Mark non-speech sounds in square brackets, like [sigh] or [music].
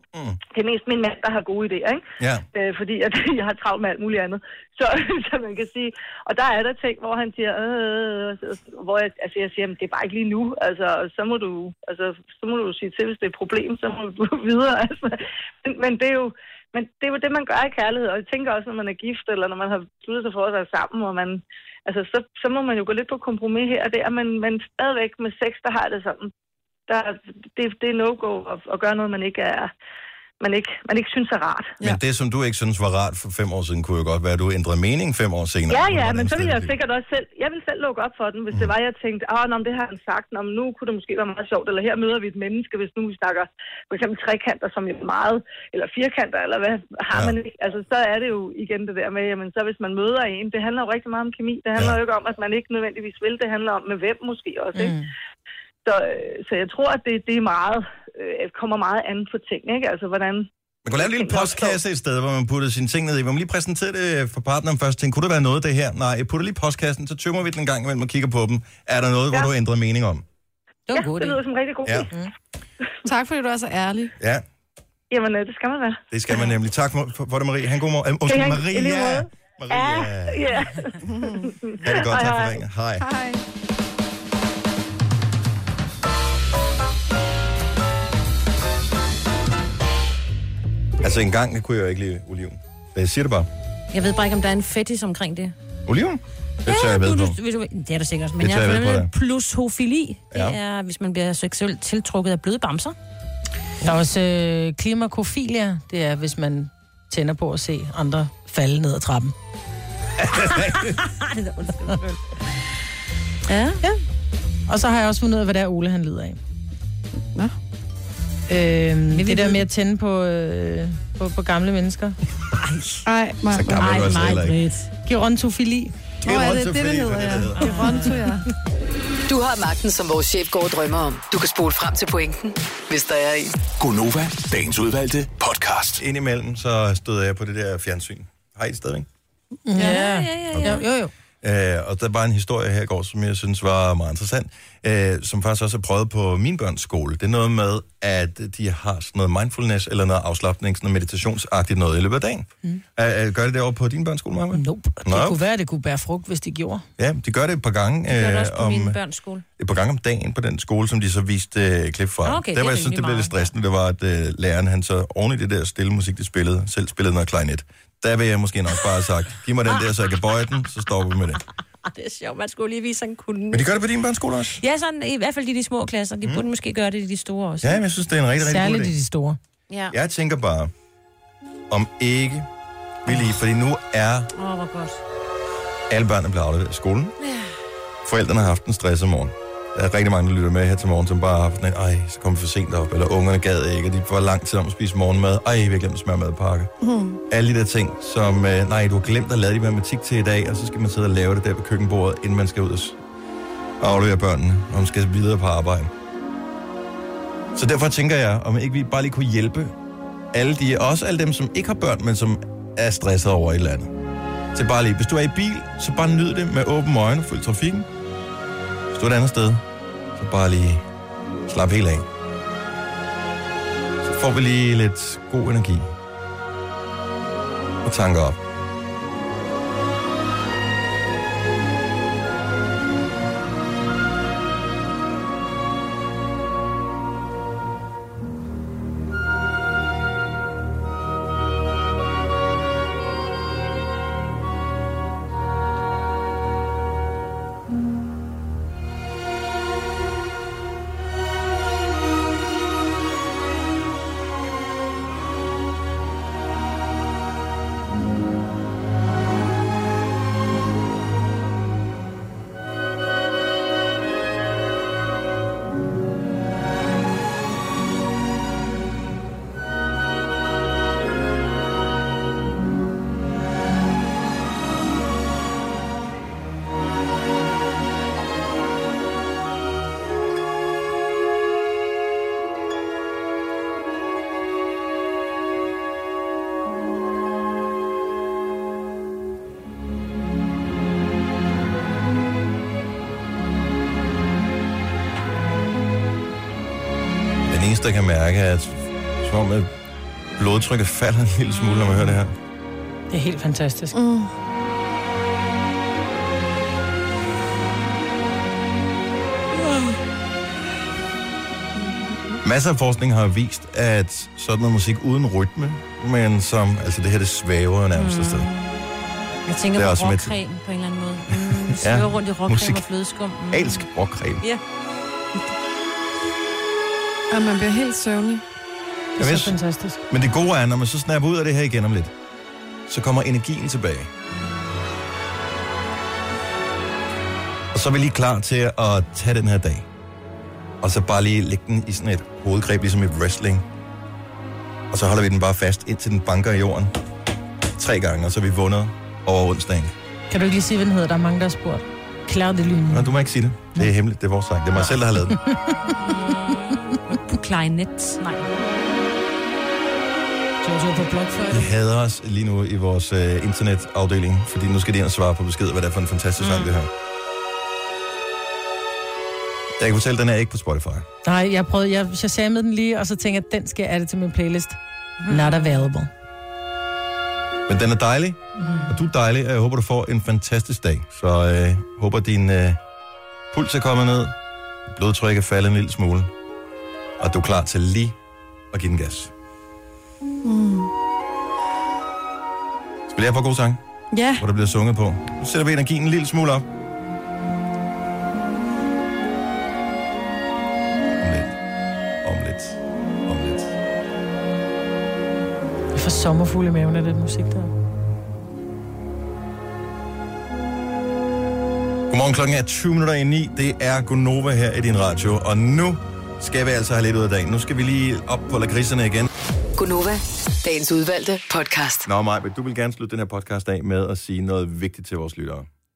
Mm. Det er mest min mand, der har gode idéer, ikke? Ja. øh, fordi at, [laughs] jeg har travlt med alt muligt andet. Så, [laughs] så man kan sige, og der er der ting, hvor han siger, øh, hvor jeg, altså jeg siger, "Men det er bare ikke lige nu, altså så må du, altså, så må du sige til, hvis det er et problem, så må du [laughs] gå videre. Altså. Men, men, det er jo, men det er jo det, man gør i kærlighed, og jeg tænker også, når man er gift, eller når man har besluttet sig for at være sammen, og man, altså, så, så må man jo gå lidt på kompromis her og der, men, men stadigvæk med sex, der har jeg det sådan, der, det, det er no-go at, at gøre noget, man ikke er, man ikke, man ikke synes er rart. Men det, som du ikke synes var rart for 5 år siden, kunne jo godt være, at du ændrede mening 5 år senere. Ja, Hvordan Mm. ja, men stemmer så ville jeg det? jo sikkert også selv, jeg ville selv lukke op for den, hvis det var, jeg tænkte, åh, nå, men det har han sagt, nå, men nu kunne det måske være meget sjovt, eller her møder vi et menneske, hvis nu vi snakker for eksempel trekanter, som jo er meget, eller firkanter, eller hvad har Ja. ja. man ikke, altså så er det jo igen det der med, jamen så hvis man møder en, det handler jo rigtig meget om kemi, det handler Ja. ja. jo ikke om, at man ikke nødvendigvis vil, det handler om med hvem måske også, ikke? Mm. Så, øh, så jeg tror, at det, det er meget, øh, kommer meget an på ting, ikke? Altså, hvordan... Man kunne lave en lille Tænker også på. postkasse et sted, hvor man puttede sine ting ned i. Hvor man lige præsenterede det øh, for partneren først. Tænkte, kunne der være noget af det her? Nej, jeg putter lige postkassen, så tømmer vi den en gang imellem og kigger på dem. Er der noget, ja. hvor du Ja. ændrer mening om? Det var Ja, en god det idé. lyder som en rigtig god Ja. ja. Tak fordi du er så ærlig. Ja, Jamen, øh, det skal man være. det skal man nemlig. Tak for for- for det, Marie. Han god morgen. Øh, Undskyld, Hej, hej. I Maria. lige Maria. måde. Ja, ja. det er godt. Tak Hej, for hej. ringen. Hej. Hej. Altså, en gang kunne jeg jo ikke lide oliven. Jeg siger det bare. Jeg ved bare ikke, om der er en fetish omkring det. Oliven? Det tager jeg ved du, på. du, hvis du, det er der sikkert, men Det jeg tager har jeg ved på, fornemmet plushofili. Det Ja. er, hvis man bliver seksuelt tiltrukket af bløde bamser. Der er også øh, klimakofilia. Det er, hvis man tænder på at se andre falde ned ad [laughs] trappen. Nej, det er undskyld. Ja. Og så har jeg også fundet ud af, hvad det er, Ole han lider af. Nå. Øhm, vi det der ved- med at tænde på, øh, på, på gamle mennesker. Ej, Maja. Så gammel er du altså heller ikke. Britt. Gerontofili. Nå, er det Geronto, det, det fordi- hedder, hvad ja. det hedder. Geronto, ja. Du har magten, som vores chef går og drømmer om. Du kan spole frem til pointen, hvis der er en. Gonova, dagens udvalgte podcast. Indimellem så stod jeg på det der fjernsyn. Har I det stadigvæk? Ja, ja, ja. Jo, jo, jo. Øh, og der var en historie her i går, som jeg synes var meget interessant, øh, som faktisk også er prøvet på min børns skole. Det er noget med, at de har sådan noget mindfulness eller noget afslappning, sådan noget meditationsagtigt noget i løbet af dagen. Mm. Øh, øh, gør det det over på din børns skole, Maja? Nope. Det Nå. kunne være, at det kunne bære frugt, hvis det gjorde. Ja, de gør det et par gange, Det er øh, også på om, min børns skole. et par gange om dagen på den skole, som de så viste øh, klip fra. Ah, okay, der det er var jeg synes, rimelig det blev lidt meget. stressende, det var, at øh, læreren han så oven i det der stille musik, de spillede, selv spillede noget klarinet. Der vil jeg måske nok bare have sagt, giv mig den der, så jeg kan bøje den, så stopper vi med det. Ah, det er sjovt, man skulle lige vise, han kunne. Men de gør det på din børns skole også? Ja, sådan, i hvert fald i de små klasser. De burde måske gøre det i de store også. Ja, men jeg synes, det er en rigtig, rigtig god Særligt idé. i de store. Ja. Jeg tænker bare, om ikke vi lige, fordi nu er Åh, oh, hvor godt. alle børnene blevet afleveret i skolen. Forældrene har haft en stresset morgen. Der er rigtig mange, der lytter med her til morgen, som bare har haft en, ej, så kom vi for sent op, eller ungerne gad ikke, og de var lang tid om at spise morgenmad. Ej, vi har glemt at smøre madpakke. Hmm. Mm. Alle de der ting, som, øh, nej, du har glemt at lave din matematik til i dag, og så skal man sidde og lave det der ved køkkenbordet, inden man skal ud og s- og aflevere børnene, og man skal videre på arbejde. Så derfor tænker jeg, om ikke vi bare lige kunne hjælpe alle de, også alle dem, som ikke har børn, men som er stresset over et eller andet til bare lige. Hvis du er i bil, så bare nyd det med åben øjne og følg trafikken. Hvis du er et andet sted, så bare lige slap helt af. Så får vi lige lidt god energi og tanker op. der kan mærke, at som om at blodtrykket falder en lille smule, når man hører det her. Det er helt fantastisk. Mm. Masser af forskning har vist, at sådan noget musik uden rytme, men som, altså det her, det svæver jo nærmest afsted. Mm. Jeg tænker Det er på også med til- rockcreme på en eller anden måde. Mm, vi svæver rundt i rockcreme musik. og flødeskum. Mm. Alsk rockcreme. Ja. Og man bliver helt søvnig. Det er Jamen, så fantastisk. Men det gode er, når man så snapper ud af det her igen om lidt, så kommer energien tilbage. Og så er vi lige klar til at tage den her dag. Og så bare lige lægge den i sådan et hovedgreb, ligesom i wrestling. Og så holder vi den bare fast, indtil den banker i jorden. Tre gange, og så er vi vundet over onsdagen. Kan du ikke lige sige, hvad den hedder? Der er mange, der har spurgt. Claire de Lune. Nå, du må ikke sige det. Det er Mm. hemmeligt. Det er vores sang. Det er mig selv, der har lavet den. På klarinet. Nej. Jojo på blokfløjte. De hader os lige nu i vores øh, internetafdeling, fordi nu skal de ind og svare på besked, hvad det er for en fantastisk sang, det her. Jeg kan fortælle, at den er ikke på Spotify. Nej, jeg prøvede, jeg shazamede den lige, og så tænkte jeg, den skal jeg adde til min playlist. Not available. Men den er dejlig, og du er dejlig, og jeg håber, du får en fantastisk dag. Så øh, håber, din øh, puls er kommet ned, blodtryk er faldet en lille smule, og du er klar til lige at give den gas. Mm. Skal vi lige have på god sang? Ja, hvor der bliver sunget på. Nu sætter vi energien en lille smule op. Om lidt. Om lidt. Om lidt. Jeg får sommerfugle i maven af den musik der. Godmorgen klokken er 20 minutter i 9. Det er Gunova her i din radio. Og nu skal vi altså have lidt ud af dagen. Nu skal vi lige op på lakridserne igen. Gunova, dagens udvalgte podcast. Nå, Maj, du vil gerne slutte den her podcast af med at sige noget vigtigt til vores lyttere.